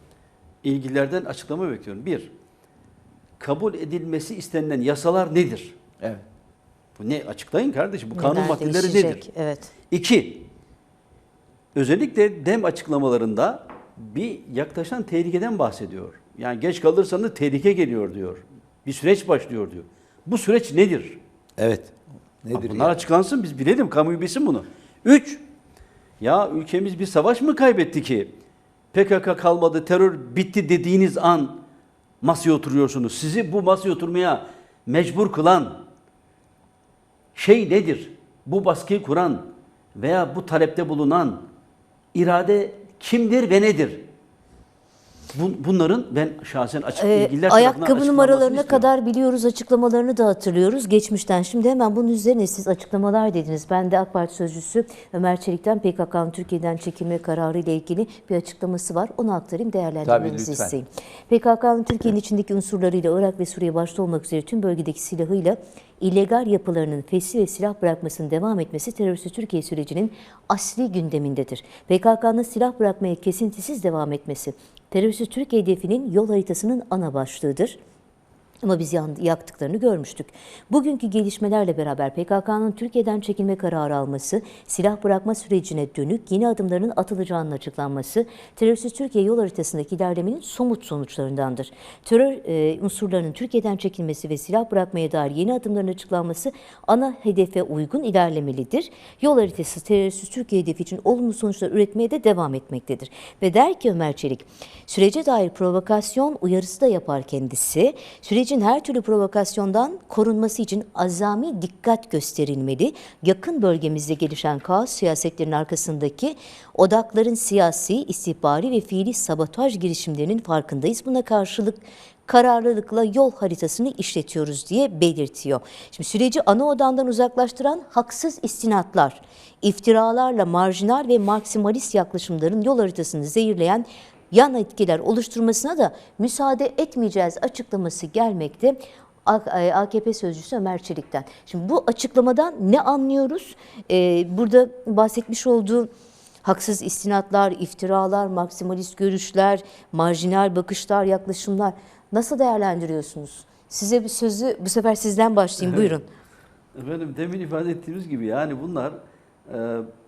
İlgililerden açıklama bekliyorum. Bir, kabul edilmesi istenilen yasalar nedir? Evet. Bu ne? Açıklayın kardeşim. Bu kanun Neler maddeleri değişecek? nedir? Evet. İki, özellikle dem açıklamalarında bir yaklaşan tehlikeden bahsediyor. Yani geç kalırsanız tehlike geliyor diyor. Bir süreç başlıyor diyor. Bu süreç nedir? Evet. Nedir Bunlar ya? açıklansın biz bilelim, kamuoyu bilsin bunu. Üç, ya ülkemiz bir savaş mı kaybetti ki? PKK kalmadı, terör bitti dediğiniz an masaya oturuyorsunuz. Sizi bu masaya oturmaya mecbur kılan şey nedir? Bu baskıyı kuran veya bu talepte bulunan irade kimdir ve nedir? Bu- Bunların ben şahsen açık Ee, ilgililer ayakkabı numaralarına kadar biliyoruz, açıklamalarını da hatırlıyoruz geçmişten. Şimdi hemen bunun üzerine siz açıklamalar dediniz. Ben de AK Parti sözcüsü Ömer Çelik'ten PKK'nın Türkiye'den çekilme kararı ile ilgili bir açıklaması var. Onu aktarayım, değerlendirmenizi Tabii, lütfen. isteyeyim. PKK'nın Türkiye'nin içindeki unsurlarıyla Irak ve Suriye başta olmak üzere tüm bölgedeki silahıyla illegal yapılarının fesli ve silah bırakmasının devam etmesi terörist Türkiye sürecinin asli gündemindedir. PKK'nın silah bırakmaya kesintisiz devam etmesi terörist Türkiye hedefinin yol haritasının ana başlığıdır. Ama biz yaktıklarını görmüştük. Bugünkü gelişmelerle beraber PKK'nın Türkiye'den çekilme kararı alması, silah bırakma sürecine dönük yeni adımların atılacağının açıklanması, terörsüz Türkiye yol haritasındaki ilerlemenin somut sonuçlarındandır. Terör e, unsurlarının Türkiye'den çekilmesi ve silah bırakmaya dair yeni adımların açıklanması ana hedefe uygun ilerlemelidir. Yol haritası terörsüz Türkiye hedefi için olumlu sonuçlar üretmeye de devam etmektedir. Ve der ki Ömer Çelik, sürece dair provokasyon uyarısı da yapar kendisi. Sürecin her türlü provokasyondan korunması için azami dikkat gösterilmeli. Yakın bölgemizde gelişen kaos siyasetlerinin arkasındaki odakların siyasi, istihbari ve fiili sabotaj girişimlerinin farkındayız. Buna karşılık kararlılıkla yol haritasını işletiyoruz diye belirtiyor. Şimdi süreci ana odandan uzaklaştıran haksız istinatlar, iftiralarla marjinal ve maksimalist yaklaşımların yol haritasını zehirleyen yan etkiler oluşturmasına da müsaade etmeyeceğiz açıklaması gelmekte. AKP sözcüsü Ömer Çelik'ten. Şimdi bu açıklamadan ne anlıyoruz? Ee, burada bahsetmiş olduğu haksız istinatlar, iftiralar, maksimalist görüşler, marjinal bakışlar, yaklaşımlar nasıl değerlendiriyorsunuz? Size bir sözü bu sefer sizden başlayayım. Buyurun. Efendim demin ifade ettiğimiz gibi yani bunlar e,